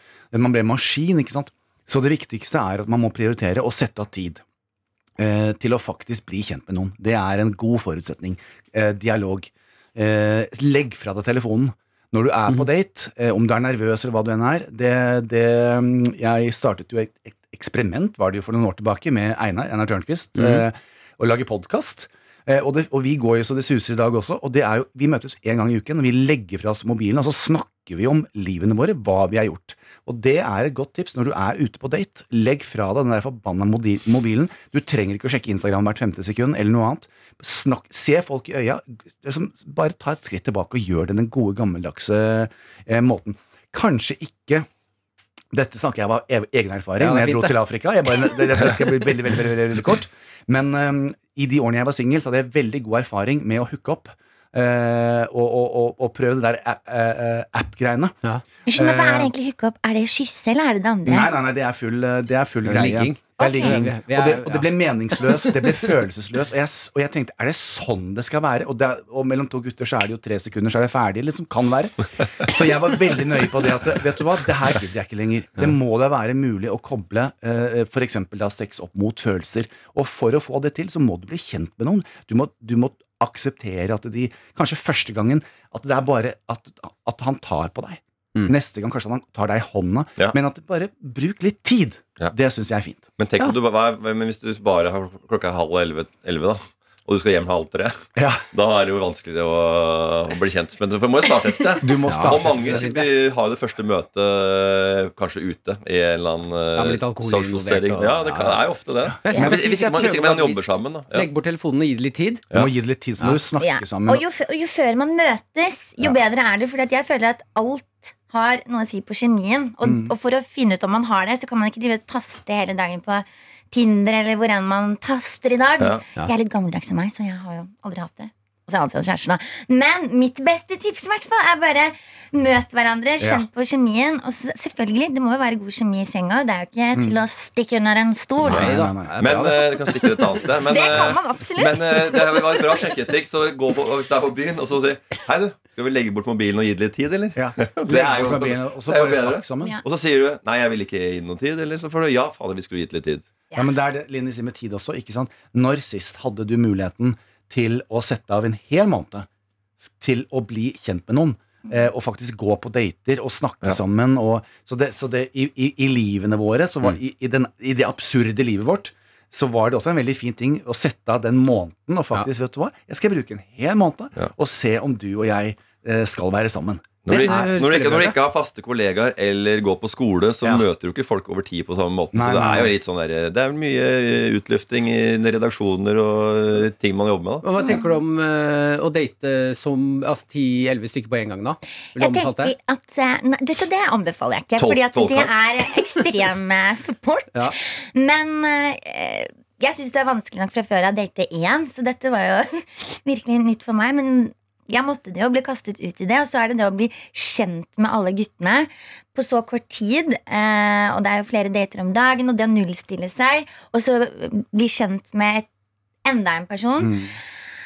Men man ble en maskin, ikke sant. Så det viktigste er at man må prioritere og sette av tid. eh, Til å faktisk bli kjent med noen. Det er en god forutsetning. Eh, Dialog. Eh, legg fra deg telefonen når du er på date, eh, om du er nervøs eller hva du enn er. Det, det, mm, jeg startet jo et, et eksperiment, var det jo for noen år tilbake, med Einar, Einar Tørnquist, eh, og lager podkast. Eh, og, det, og vi går jo så det suser i dag også, og det er jo, vi møtes en gang i uken, og vi legger fra oss mobilen, og så snakker vi om livene våre, hva vi har gjort. Og det er et godt tips når du er ute på date. Legg fra deg den der forbanna modi- mobilen. Du trenger ikke å sjekke Instagram hvert femte sekund eller noe annet. Snakk, se folk i øya. Liksom, bare ta et skritt tilbake og gjør det den gode, gammeldagse eh, måten. Kanskje ikke dette snakker jeg av ev- egen erfaring Ja, det er når jeg dro fint, det. til Afrika. Jeg bare, det, dette skal bli veldig, veldig, veldig, veldig, veldig kort. Men eh, i de årene jeg var singel, så hadde jeg veldig god erfaring med å hooke opp. eh, og, og, og, og prøve det der app- eh, eh, app-greiene. Unnskyld, men Hva er egentlig hookup? Er det kysse, eller er det det andre? eh, Nei, nei, nei, det er full, eh, det er full Det er greie. ligging. Det er Ok. ligging. Vi- vi er- og, det, og ja. det ble meningsløst, det ble følelsesløst. Og jeg, s- og jeg tenkte, er det sånn det skal være? Og, det, er- og mellom to gutter så er det jo tre sekunder, så er det ferdig. Liksom, kan være. Så jeg var veldig nøye på det at vet du hva, det her gidder jeg ikke lenger. Det må da være mulig å koble eh, for eksempel da sex opp mot følelser. Og for å få det til, så må du bli kjent med noen. Du må, du må akseptere at de Kanskje første gangen at det er bare at, at han tar på deg. Mm. Neste gang kanskje han tar deg i hånda. Ja. Men at det bare bruk litt tid. Ja. Det syns jeg er fint. Men, tenk om du, hva, er- men hvis du bare har klokka er halv elleve, elleve, da, og du skal hjem halv tre Ja. Da er det jo vanskeligere å, å bli kjent. Men du må jo starte et sted. Du må starte og mange et sted. de har jo det første møtet kanskje ute i en eller annen eh, Ja, med litt alkohol involvert sosialisering. og- Ja, det kan, det er jo ofte det. Jeg synes Men det er hvis, fint, jeg hvis, ikke man, hvis prøver ikke man å jobber bevisst sammen, da. Ja. Legg bort telefonen og gi det litt tid. Du må gi det litt tid, så må du snakke Ja. sammen. Og jo, f- og jo før man møtes, jo bedre er det. For jeg føler at alt har noe å si på kjemien. Og, og for å finne ut om man har det, så kan man ikke drive og taste hele dagen på Tinder eller hvor enn man taster i dag. Ja. Ja. Jeg er litt gammeldags av meg, så jeg har jo aldri hatt det. Og så har jeg alltid hatt kjæreste, da. Men mitt beste tips i hvert fall er bare møt hverandre, kjenn på kjemien. Og s- selvfølgelig, det må jo være god kjemi i senga. Det er jo ikke til å stikke under en stol. Nei, da. nei, nei. Det er bra, Men det. eh, du kan stikke det et annet sted. Men, Det kan eh, man absolutt. men eh, det var et bra sjekketriks. Så gå på, hvis du er på byen, og så si Hei, du. Skal vi legge bort mobilen og gi det litt tid, eller? Ja. Det er jo, Og så det er jo bare bedre. snakk sammen. Ja. Og så sier du Nei, jeg vil ikke gi den noe tid. Eller så får du Ja, fader, vi skulle gitt litt tid. Ja, men det er det Linni sier med tid også. ikke sant? Når sist hadde du muligheten til å sette av en hel måned til å bli kjent med noen? Mm. Eh, og faktisk gå på dater og snakke Ja. sammen. Og, så det, så det, i, i, i livene våre, så Mm. var, i, i, den, i det absurde livet vårt, så var det også en veldig fin ting å sette av den måneden og faktisk, vet du hva, jeg skal bruke en hel måned Ja. og se om du og jeg eh, skal være sammen. Når du, Det er- når, du ikke, når du ikke har faste kollegaer eller går på skole, så Ja. møter du ikke folk over tid på samme måten. Nei, så det nei, er jo nei. litt sånn der, Det er mye eh, utløfting i redaksjoner og eh, ting man jobber med. da Og Hva tenker du om eh, å date som altså, 10-11 stykker på en gang, da? Vil du Jeg anbefale tenker det? at eh, nei, du, vet du, Det anbefaler jeg ikke, Tolv- Fordi at det tolvfart. er ekstrem eh, support. Ja. Men eh, jeg syns det er vanskelig nok fra før jeg dater én, så dette var jo virkelig nytt for meg. Men jeg måtte det jo bli kastet ut i det, og så er det det å bli kjent med alle guttene på så kort tid. eh, og det er jo flere dater om dagen, og det å nullstille seg, og så bli kjent med et- enda en person.